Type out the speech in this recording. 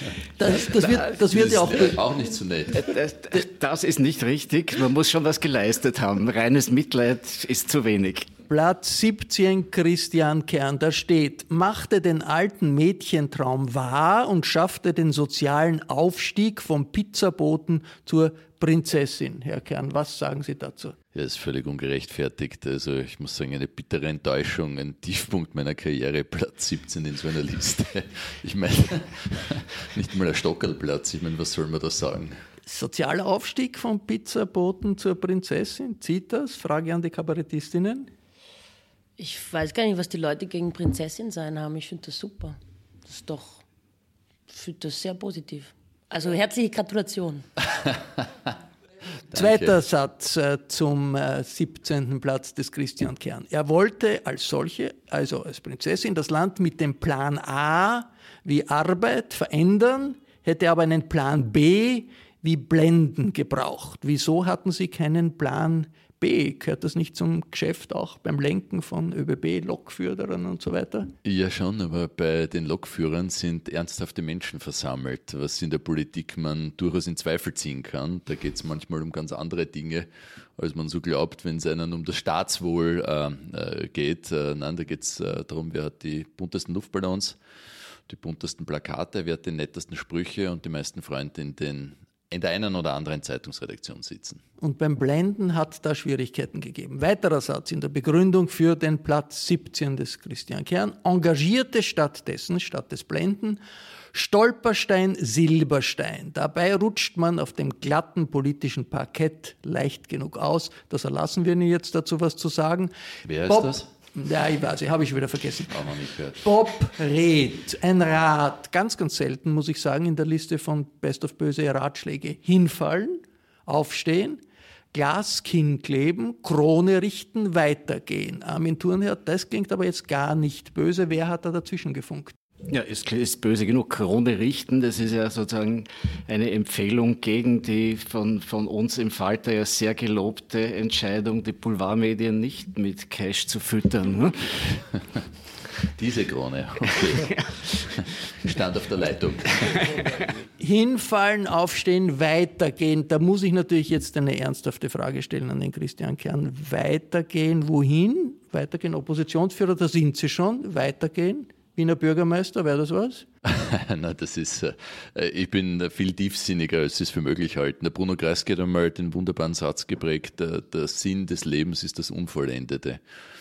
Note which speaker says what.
Speaker 1: das, das, wird, das wird ja auch,
Speaker 2: auch nicht so nett.
Speaker 3: Das, das ist nicht richtig. Man muss schon was geleistet haben. Reines Mitleid ist zu wenig.
Speaker 1: Platz 17 Christian Kern, da steht, machte den alten Mädchentraum wahr und schaffte den sozialen Aufstieg vom Pizzaboten zur Prinzessin. Herr Kern, was sagen Sie dazu?
Speaker 2: Ja, ist völlig ungerechtfertigt. Also ich muss sagen, eine bittere Enttäuschung, ein Tiefpunkt meiner Karriere, Platz 17 in so einer Liste. Ich meine, nicht mal ein Stockerlplatz. Ich meine, was soll man da sagen?
Speaker 1: Sozialer Aufstieg vom Pizzaboten zur Prinzessin, zieht das? Frage an die Kabarettistinnen.
Speaker 4: Ich weiß gar nicht, was die Leute gegen Prinzessin sein haben. Ich finde das super. Das ist doch, ich finde das sehr positiv. Also herzliche Gratulation.
Speaker 1: Zweiter Satz äh, zum äh, 17. Platz des Christian Kern. Er wollte als solche, also als Prinzessin, das Land mit dem Plan A wie Arbeit verändern, hätte aber einen Plan B wie Blenden gebraucht. Wieso hatten Sie keinen Plan B? B, gehört das nicht zum Geschäft auch beim Lenken von ÖBB, Lokführern und so weiter?
Speaker 2: Ja, schon, aber bei den Lokführern sind ernsthafte Menschen versammelt, was in der Politik man durchaus in Zweifel ziehen kann. Da geht es manchmal um ganz andere Dinge, als man so glaubt, wenn es einen um das Staatswohl äh, äh geht. Äh, nein, da geht es äh, darum, wer hat die buntesten Luftballons die buntesten Plakate, wer hat die nettesten Sprüche und die meisten Freunde in den in der einen oder anderen Zeitungsredaktion sitzen.
Speaker 1: Und beim Blenden hat da Schwierigkeiten gegeben. Weiterer Satz in der Begründung für den Platz 17 des Christian Kern. Engagierte stattdessen, statt des Blenden, Stolperstein, Silberstein. Dabei rutscht man auf dem glatten politischen Parkett leicht genug aus. Das erlassen wir Ihnen jetzt dazu was zu sagen.
Speaker 2: Wer Bob, ist das?
Speaker 1: Ja, ich weiß, habe ich wieder vergessen. Auch noch nicht gehört. Bob Red, ein Rat, ganz, ganz selten, muss ich sagen, in der Liste von Best of Böse Ratschläge. Hinfallen, aufstehen, Glaskinn kleben, Krone richten, weitergehen. Armin Thurnherr, das klingt aber jetzt gar nicht böse. Wer hat da dazwischen gefunkt?
Speaker 3: Ja, es ist böse genug. Krone richten, das ist ja sozusagen eine Empfehlung gegen die von, von uns im Falter ja sehr gelobte Entscheidung, die Boulevardmedien nicht mit Cash zu füttern. Ne?
Speaker 2: Diese Krone, okay. Stand auf der Leitung.
Speaker 1: Hinfallen, aufstehen, weitergehen. Da muss ich natürlich jetzt eine ernsthafte Frage stellen an den Christian Kern. Weitergehen, wohin? Weitergehen, Oppositionsführer, da sind Sie schon. Weitergehen? Wiener Bürgermeister, wäre das was?
Speaker 2: Na, das ist, äh, ich bin viel tiefsinniger, als es für möglich halten. Der Bruno Kreisky hat einmal den wunderbaren Satz geprägt, der, der Sinn des Lebens ist das Unvollendete.